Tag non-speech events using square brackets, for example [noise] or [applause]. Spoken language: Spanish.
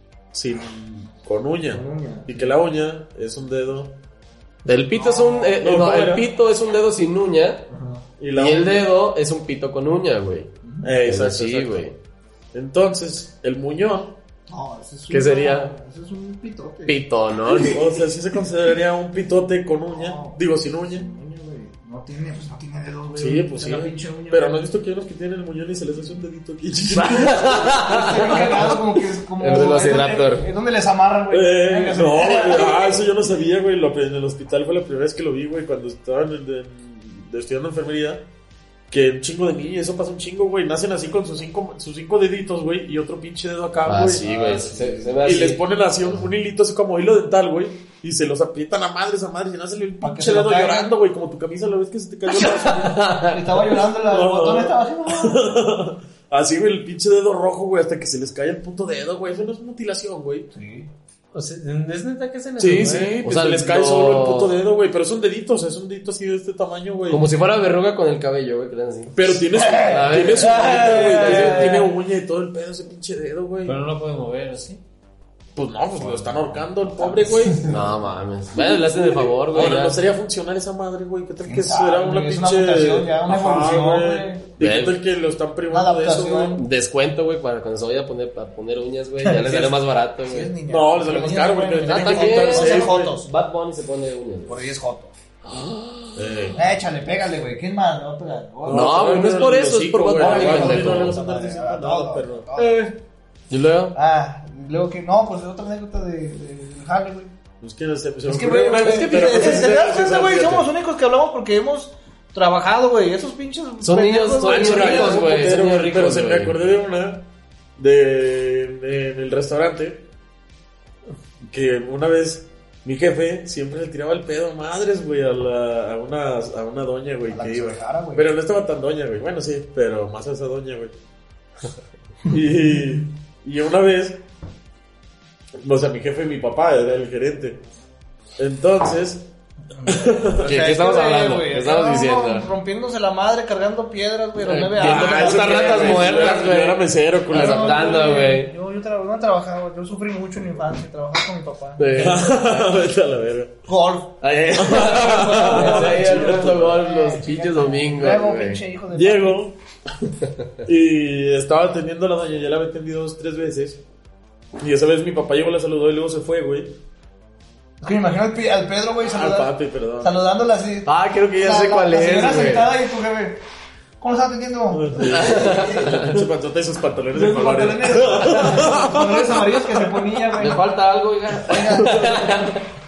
sin... con uña. Con uña. Y que la uña es un dedo... El pito es un. eh, No, no, ¿cómo el era? pito es un dedo sin uña. Y la Y el uña- dedo es un pito con uña, güey. Eh, Es exacto, así, exacto. güey. Entonces, el muñón, No, ese es un- ¿Qué sería? Ese es un pitote. Pito, ¿no? o sea, sí se consideraría un pitote con uña, No. digo, sin uña. Uña, güey. No tiene, pues no tiene dedos, güey. Sí, pues sí. Una pinche uña, Pero no güey. he visto que hay unos que tienen el muñón y se les hace un dedito [laughs] aquí. Está bien cagado, como que es como. El velociraptor. Es donde- Es donde les amarran, güey. Eh, Venga, no, se- güey, ah, eso yo no sabía, güey. Lo, en el hospital fue la primera vez que lo vi, güey, cuando estaban en- en- estudiando enfermería. Que un chingo de niños, eso pasa un chingo, güey. Nacen así con sus cinco, sus cinco deditos, güey, y otro pinche dedo acá, güey. Ah, sí, güey. Ah, se- sí. se ve Y así. les ponen así un, un hilito así como hilo dental, güey. Y se los aprietan a madres a madres y nacen el Pa' que pinche se lo dedo caigan. llorando, güey. Como tu camisa la vez que se te cayó. [laughs] Estaba llorando, la, el botón estaba así, mamá. así, güey, el pinche dedo rojo, güey, hasta que se les cae el puto dedo, güey. Eso no es mutilación, güey. Sí. O sea, ¿es neta que se les Sí, mueve? sí, O o sea, sea, les cae no- solo el puto dedo, güey. Pero es un dedito, o sea, es un dedito así de este tamaño, güey. Como si fuera verruga con el cabello, güey, que le dan así. Pero tiene su, A ver. tiene su uñita, güey. Ay. Tiene uña y todo el pedo ese pinche dedo, güey. Pero no lo pueden mover, [laughs] ¿sí? Pues no, pues lo están ahorcando el pobre, güey. No mames. Bueno, le hacen el favor, güey. Ahora ya. no sería funcional esa madre, güey. ¿Qué tal que ¿Quién sabe, será una güey? Es una pinche. mutación ya, una Ajá, evolución, güey. ¿Y güey. qué Bien. tal que lo están privando de eso, Adaptación. güey? Descuento, güey, para cuando se vaya a poner, a poner uñas, güey. Ya les sale más barato, [laughs] Sí, es güey. niña. No, les sale más Niña, caro, güey, porque niña, tienen Ah, que también, juntar no seis, sean güey. jotos. Bad Bunny se pone uñas. güey. Por ahí es Joto. Eh. Échale, pégale, güey. ¿Quién más? No, pégale. No, güey, no es por eso, es por Hocico, güey. Bad Bunny, Bad Bunny pendejo. no le vas a andar diciendo Ah, nada, no, perro. no. Eh. Y [laughs] luego. Ah, luego que. No, pues otra anécdota de, de Harley, güey. Es que se, se Es que, me ocurrió güey, una vez, es que, pero pues, fíjate, sí, te- te sí, das sí, cuenta, sí, güey, sí, somos los sí. únicos que hablamos porque hemos trabajado, güey. Esos pinches. Son niños, pendejos, son güey. niños Pero ricos, güey, pero- son niños ricos, Pero se me güey. acordé de una de, de- en el restaurante que una vez mi jefe siempre le tiraba el pedo madres, güey, a, la, a, una, a una doña, güey, A la que que se iba. dejara, güey. Pero no estaba tan doña, güey. Bueno, sí, pero más a esa doña, güey. [laughs] Y, y una vez, o sea, mi jefe y mi papá era el gerente. Entonces, ¿Qué, O sea, qué es que, estamos güey, hablando? güey, ¿Qué estamos estábamos diciendo? Rompiéndose la madre, cargando piedras, güey. a los Ah, Eh, nueve ah, viendo años. cómo están güey. ratas muertas, Yo era güey. mesero, culero. [laughs] [laughs] Las Adaptando, No, güey. Yo, yo, tra- no trabajaba, güey. yo sufrí mucho en mi infancia, trabajaba con mi papá. Sí. Vete a la verga. Golf. [laughs] Ahí [laughs] ahí eh, el reto gol los pinches domingos, Luego, güey. pinche hijo de. Llego [laughs] y estaba atendiendo a la doña, ya la había atendido dos, tres veces. Y esa vez mi papá llegó, la saludó y luego se fue, güey. Es que me imagino al, pi- al Pedro, güey, Al saluda- papi, perdón. saludándola así. Ah, creo que ya La- sé la- cuál la es, señora güey. sentada y tu jefe. ¿Cómo [laughs] estás atendiendo? Sí. Su panzota y sus pantalones de Los pantalones, colores. los pantalones amarillos que se ponía, güey. Le falta algo, oiga.